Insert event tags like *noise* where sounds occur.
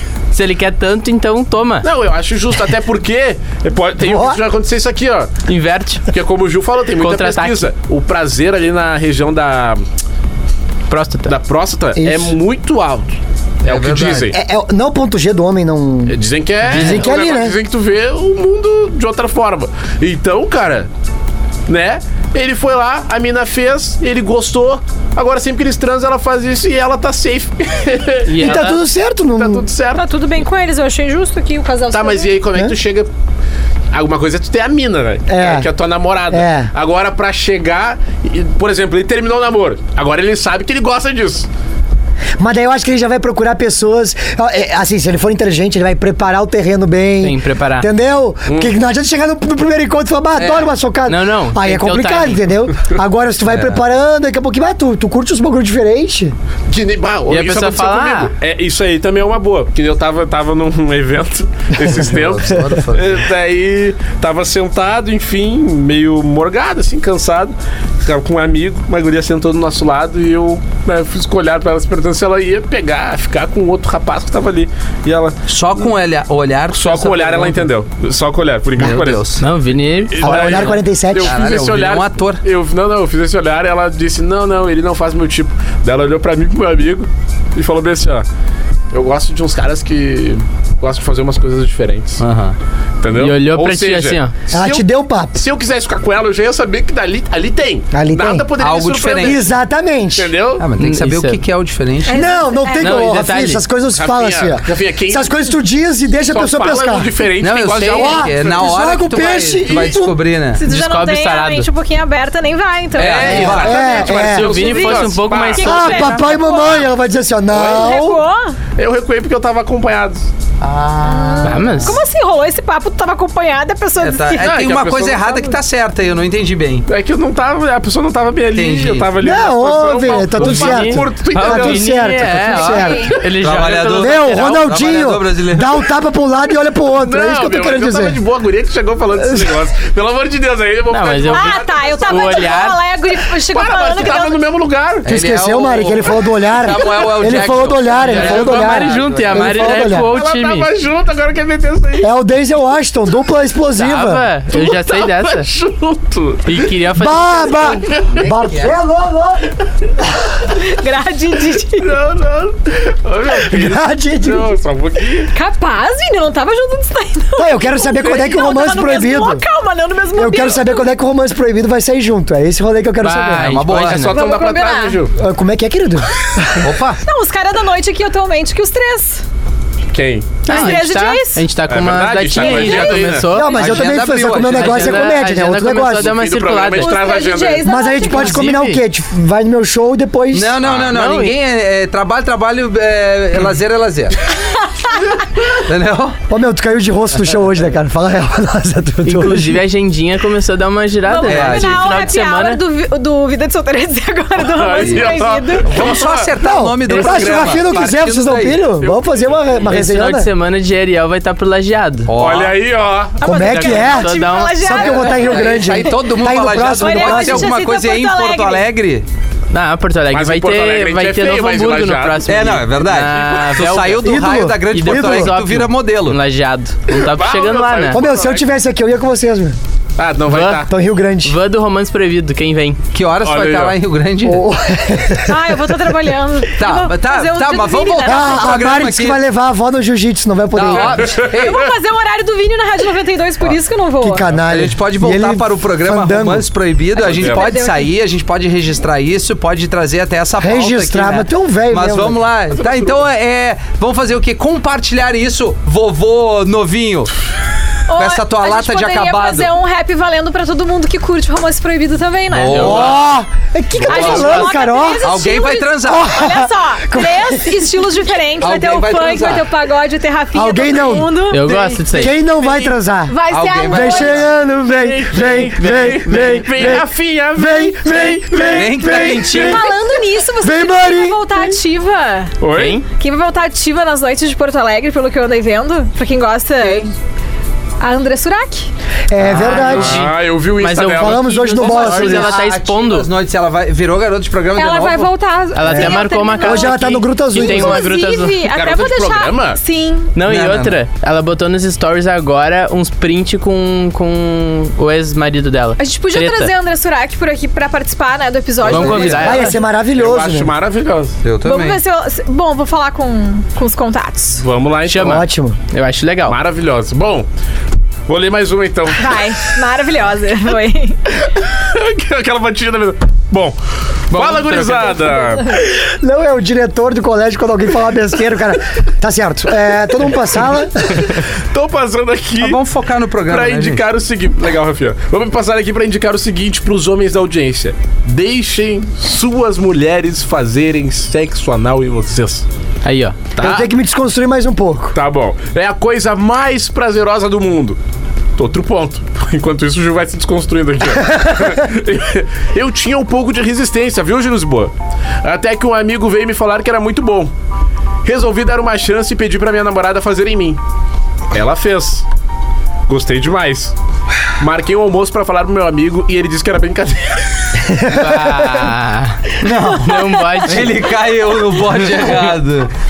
Se ele quer tanto, então toma. Não, eu acho justo, até porque é, pode, tem, Ó. já aconteceu isso aqui, ó. Inverte. Porque como o Gil falou, tem muita Contra-ataque. pesquisa. O prazer ali na região da, Próstata. da próstata é Isso. muito alto. É, o que verdade. dizem. É, é- não o ponto G do homem, não. Dizem que é. Dizem que é um ali, negócio- né? Dizem que tu vê o mundo de outra forma. Então, cara, né? Ele foi lá, a mina fez, ele gostou. Agora sempre que eles transam, ela faz isso e ela tá safe. E E *laughs* ela- tá tudo certo, não. tá tudo certo. Tá tudo bem com eles, eu achei injusto que o casal Tá, mas e aí, como é que tu chega. Alguma coisa é tu ter a mina, velho. né? É. Que é a tua namorada. É. Agora, pra chegar. e, Por exemplo, ele terminou o namoro. Agora ele sabe que ele gosta disso. Mas daí eu acho que ele já vai procurar pessoas. ó, é, Assim, se ele for inteligente, ele vai preparar o terreno bem. Tem que preparar. Hum. É. Entendeu? Porque não adianta chegar no, no primeiro encontro e falar, bah, adoro uma socada. Não, não, Aí tem é que ter o complicado, timing. *laughs* É. entendeu? Agora, se tu vai preparando, daqui a pouquinho, ah, tu, tu curte uns bagulho diferente. Que nem, bah, E a isso pessoa aconteceu fala, comigo. É, isso aí também é uma boa. Porque eu tava, tava num *laughs* evento *laughs* esses tempos. E daí tava sentado, enfim, meio morgado, assim, cansado. Tava com um amigo, uma guria sentou do nosso lado e eu né, fiz com o olhar pra ela se perguntando se ela ia pegar, ficar com outro rapaz que tava ali. E ela, Só com o olha- olhar. é? só com o olhar, ela entendeu. Só com o olhar, por incrível Meu que pareça. Deus. Não, Vini. E Olha, daí, olhar 47. Eu fiz Caralho, esse eu vi olhar. um ator. Eu, não, não, eu fiz esse olhar ela disse: Não, não, ele não faz meu tipo. Daí ela olhou pra mim e pro meu amigo e falou bem assim: Ó, eu gosto de uns caras que gostam de fazer umas coisas diferentes. Aham. Entendeu? E olhou Ou pra ti assim, ó. se Ela eu- te deu o papo. Se eu quisesse ficar com ela, eu já ia saber que dali, ali tem. Ali Nada tem. poderia Algo me surpreender. diferente. Exatamente. Entendeu? Ah, mas tem que Hum, saber o isso que, é- que é o diferente. Não, não tem Não, como. e Ô, detalhe, Rafinha, essas coisas não se falam assim, Rafinha, ó. Rafinha, quem- Essas coisas tu diz e deixa a Só pessoa fala pescar. no diferente, Não, quem eu gosta de sei. algo que é diferente. na hora Joga que o tu vai, peixe tu vai e- descobrir, *laughs* né? Se tu já não Descobre tem a sarado. mente um pouquinho aberta, nem vai, então. É, É. exatamente, é, mas é. eu Se o Vini sou fosse um filho, pouco pá, mais Que- pá. Ah, Espera. papai e mamãe, ela vai dizer assim, ó, não. Recuou? Eu recuei porque eu tava acompanhado. Ah, mas. Como assim? Rolou esse papo, tu tava acompanhada, a pessoa É, disse tá- que... é, Ah, tem que a uma pessoa coisa não errada sabe. que tá certa aí, eu não entendi bem. É que eu não tava. A pessoa não tava bem ali. Entendi. Eu tava ali. Não, numa situação ô, Vini, tá mal- tudo mal- certo. um curto, tu Tá entendeu? tudo certo, tá tudo certo. Ele já. Trabalhador. pelo- Meu, Lateral, Ronaldinho, trabalhador brasileiro. dá um tapa pra um lado e olha pro outro. é isso que eu tô meu, querendo mas tava dizer. de boa a guria que chegou falando desse negócio. Pelo amor de Deus, aí eu vou Não, ficar mas de eu- boa. Ah, tá, eu tava O de olhar- bola, aí a guria chegou Para, mas falando tu que tava deu... no mesmo lugar. Tu esqueceu, é o- Mari, que ele falou do olhar. Samuel L. ele Jackson. falou do olhar, ele É, falou do A olhar. Mari junto, e a Ele Mari falou do olhar. recuou o Ela time. tava junto, agora quer meter *laughs* isso aí. É o Denzel Washington, dupla explosiva. Tava, eu já sei Tava dessa. junto. E queria fazer. Baba! Barcelona! Grade de... Não, não. Ô, meu filho. Grade de- Não, só um pouquinho. Capaz, Vini, eu não tava junto disso daí, não. Tá, eu quero saber quando é que o Não, romance tava no mesmo proibido. local, mas não no mesmo Eu ambiente. quero saber quando é que o romance proibido vai sair junto. É esse rolê que eu quero Vai, saber. uma boa, pode, né? né? Só tu andar pra combinar. trás, né, Gil. Ah, Como é que é, querido? Opa! Não, os caras da noite aqui atualmente, que os três. Quem? Ah, a, gente Três tá, DJs. a gente tá com É uma verdade, datinha tá com aí, já agenda aí, né? começou. Não, mas eu Agenda também fui, só que o meu abriu, negócio é agenda- comédia, né? agenda Outro começou a negócio. dar uma Fim do programa, circulada. a gente Os traz a três agenda. aí. DJs da Mas a gente noite. pode combinar o quê? Tipo, vai no meu show e depois. Não, não, não, não. não, Ninguém é, é trabalho, trabalho, é, é lazer é *laughs* lazer. Entendeu? Ô meu, tu caiu de rosto no show hoje, né, cara? Fala a real, nossa, tu, é tu Inclusive, a agendinha começou a dar uma girada. Vamos né? É, De combinar o final de happy hour semana. do, vi- do Vida de Solteirense agora, *laughs* do romance Aí, ó. proibido. Vamos só acertar Não, o nome do eu acho programa. que o Rafinha não quiser, Partindo vocês não daí. pilham? Vamos fazer uma, uma Esse resenha, final de né? semana de Ariel vai estar pro lajeado. Ó, tá Olha aí, ó. Como é que é? Só dá um- Sabe que eu vou estar em Rio Grande. Aí hein? todo mundo tá indo fala já, próximo, pode no Olha, acontecer próximo. hoje alguma já coisa cita aí em Porto Porto Alegre? Ah, Porto Alegre Mas vai em Porto ter, Alegre a gente vai ter é feio, Novo mas em Hamburgo no Lajeado- próximo. É, não, é verdade. *laughs* Ah, tu Belga. saiu do Ídolo. raio da grande E Porto depois, Alegre, tu óbvio, vira modelo. Lajeado. Não tá Bah, chegando meu lá, pai. né? Ô meu, se eu tivesse aqui, eu ia com vocês, meu. Ah, não vai Vã. estar. Tô em Rio Grande. Van do Romance Proibido, quem vem? Que horas tu Olha vai aí, estar ó. lá em Rio Grande? Ô, Ah, eu vou estar trabalhando. Tá, Eu vou mas tá- fazer o tá, do mas Vini, vamos né? voltar. *laughs* Ah, a programa Mari disse aqui. que vai levar a avó no jiu-jitsu, não vai poder Tá ir. ótimo. Eu vou fazer o horário do Vini na Rádio 92, por isso que eu não vou. Que A canalha. gente pode E voltar ele para o programa fandango. Romance Proibido. A gente Podemos. pode sair, a gente pode registrar isso, pode trazer até essa pauta Registrar, aqui, né? mas tu é um velho Mas mesmo. vamos lá. Tá, então é... Vamos fazer o quê? Compartilhar isso, vovô novinho. Ou essa tua a lata de gente poderia acabado. fazer um rap valendo pra todo mundo que curte romance proibido também, né? Boa. Ó, o que que eu tô A gente falando, coloca cara? Ó, três Alguém vai estilos- transar. Olha *laughs* só, três assim? estilos diferentes. Vai ter Alguém o vai funk, transar. vai ter o pagode, vai ter Rafinha, Alguém todo não. mundo. Eu gosto disso aí. Quem não vai transar? Vai ser Alguém a vai Vem noite. chegando, vem, vem, vem, vem, vem. Rafinha, Vem, vem, vem, Vem que tá vem, quentinho. vem. Falando nisso, você Vem, sabe quem Mari. vai voltar ativa? Oi? Quem vai voltar ativa nas noites de Porto Alegre, pelo que eu andei vendo? Pra quem gosta. A André Surak. É verdade. Ah, eu vi o Insta Mas eu dela. Falamos hoje no Bola. Mas ela A- tá ativa expondo. As noites, ela vai, virou garota de programa de Ela novo. vai voltar. Ela até Sim, marcou terminou. uma casa. Hoje ela tá aqui no Gruta Azul, Que tem uma gruta azul. Inclusive, até Garota vou de deixar. programa? Sim. Não, Não, e não, outra, ela botou nos stories agora uns print com, com o ex-marido dela. A gente podia Treta. trazer a André Surak por aqui pra participar, né, do episódio. Vamos Vamos, convidar Vai, ela. Ah, ia ser Eu maravilhoso. acho né? maravilhoso. Eu também. ver se eu. se- Bom, vou falar com, com os contatos. Vamos lá, então. Chama. Ótimo. Eu acho legal. Maravilhoso. Bom, vou ler mais uma então. Vai, maravilhosa. *laughs* Foi. Aquela batida mesmo. Bom, fala, gurizada! Não é o diretor do colégio quando alguém fala uma besteira, o cara. Tá certo. É, todo mundo pra sala. Tô passando aqui Mas vamos Tá focar no programa. pra né, gente? indicar o seguinte. Legal, Rafinha. Vamos passar aqui pra indicar o seguinte pros homens da audiência: deixem suas mulheres fazerem sexo anal em vocês. Aí, ó. Tá? Eu tenho que me desconstruir mais um pouco. Tá bom. É a coisa mais prazerosa do mundo. Outro ponto. *laughs* Enquanto isso, o Gil vai se desconstruindo aqui. ó. *laughs* eu tinha um pouco de resistência, viu, Gil Lisboa? Até que um amigo veio me falar que era muito bom. Resolvi dar uma chance e pedi pra minha namorada fazer em mim. Ela fez. Gostei demais. Marquei um almoço pra falar pro meu amigo e ele disse que era brincadeira. Ah, não. Não pode. Ele caiu no bode errado.